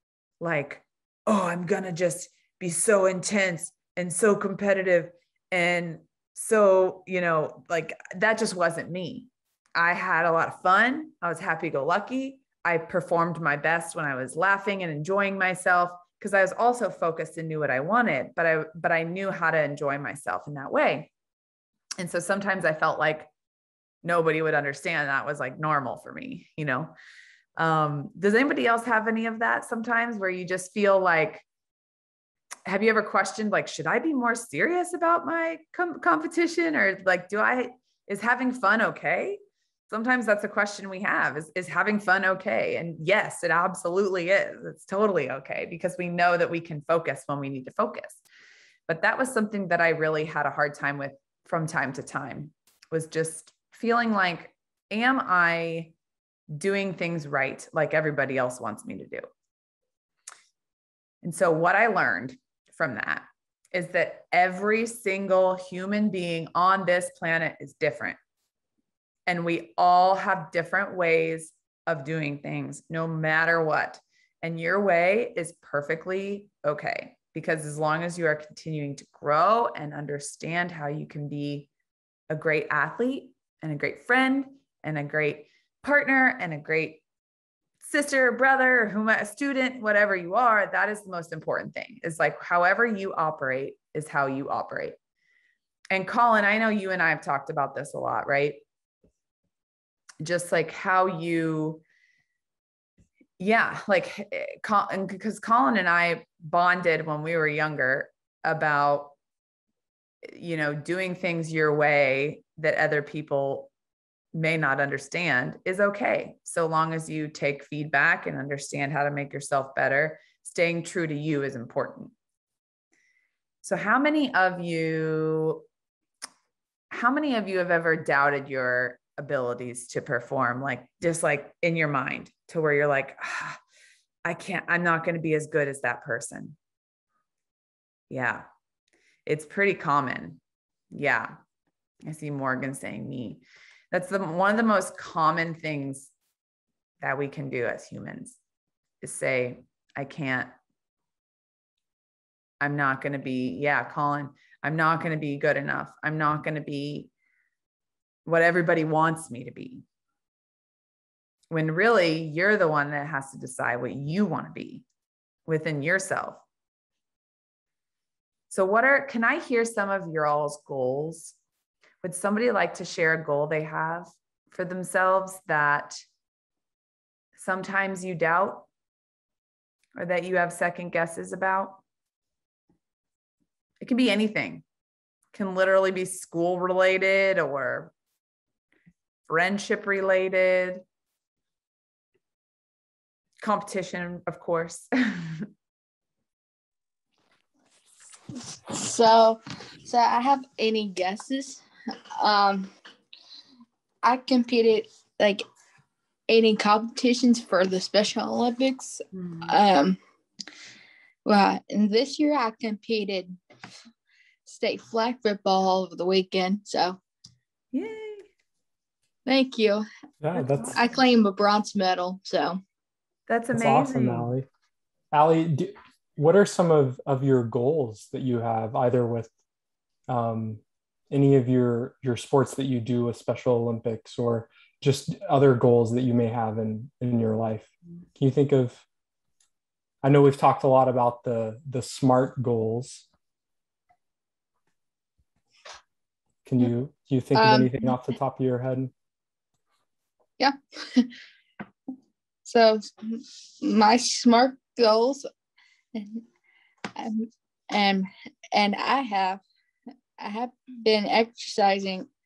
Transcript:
like, oh, I'm going to just be so intense and so competitive and so, you know, like that just wasn't me. I had a lot of fun. I was happy go lucky. I performed my best when I was laughing and enjoying myself because I was also focused and knew what I wanted, but I but I knew how to enjoy myself in that way. And so sometimes I felt like nobody would understand that was like normal for me, you know. Um, does anybody else have any of that sometimes where you just feel like have you ever questioned like should I be more serious about my com- competition or like do I is having fun okay? sometimes that's a question we have is, is having fun okay and yes it absolutely is it's totally okay because we know that we can focus when we need to focus but that was something that i really had a hard time with from time to time was just feeling like am i doing things right like everybody else wants me to do and so what i learned from that is that every single human being on this planet is different and we all have different ways of doing things, no matter what. And your way is perfectly okay because as long as you are continuing to grow and understand how you can be a great athlete and a great friend and a great partner and a great sister, brother, whom a student, whatever you are, that is the most important thing. Is like however you operate is how you operate. And Colin, I know you and I have talked about this a lot, right? just like how you yeah like eh, because colin and i bonded when we were younger about you know doing things your way that other people may not understand is okay. So long as you take feedback and understand how to make yourself better staying true to you is important. So how many of you how many of you have ever doubted your abilities to perform? Like just like in your mind to where you're like ah, i can't i'm not going to be as good as that person. Yeah. It's pretty common. Yeah i see morgan saying me that's the one of the most common things that we can do as humans is say i can't i'm not going to be yeah colin i'm not going to be good enough i'm not going to be what everybody wants me to be. When really you're the one that has to decide what you want to be within yourself. So, what are, can I hear some of your all's goals? Would somebody like to share a goal they have for themselves that sometimes you doubt or that you have second guesses about? It can be anything, it can literally be school related or friendship related, competition, of course. so, so I have any guesses. Um, I competed like any competitions for the Special Olympics. Mm-hmm. Um, well, and this year I competed state flag football over the weekend. So, yay! Thank you. Yeah, that's. I claim a bronze medal. So that's amazing. That's awesome, Allie. Allie, do, what are some of, of your goals that you have either with um, any of your your sports that you do with special olympics or just other goals that you may have in in your life? Can you think of i know we've talked a lot about the the smart goals. Can you do you think of Um, anything off the top of your head? Yeah. so my smart goals and and and I have I have been exercising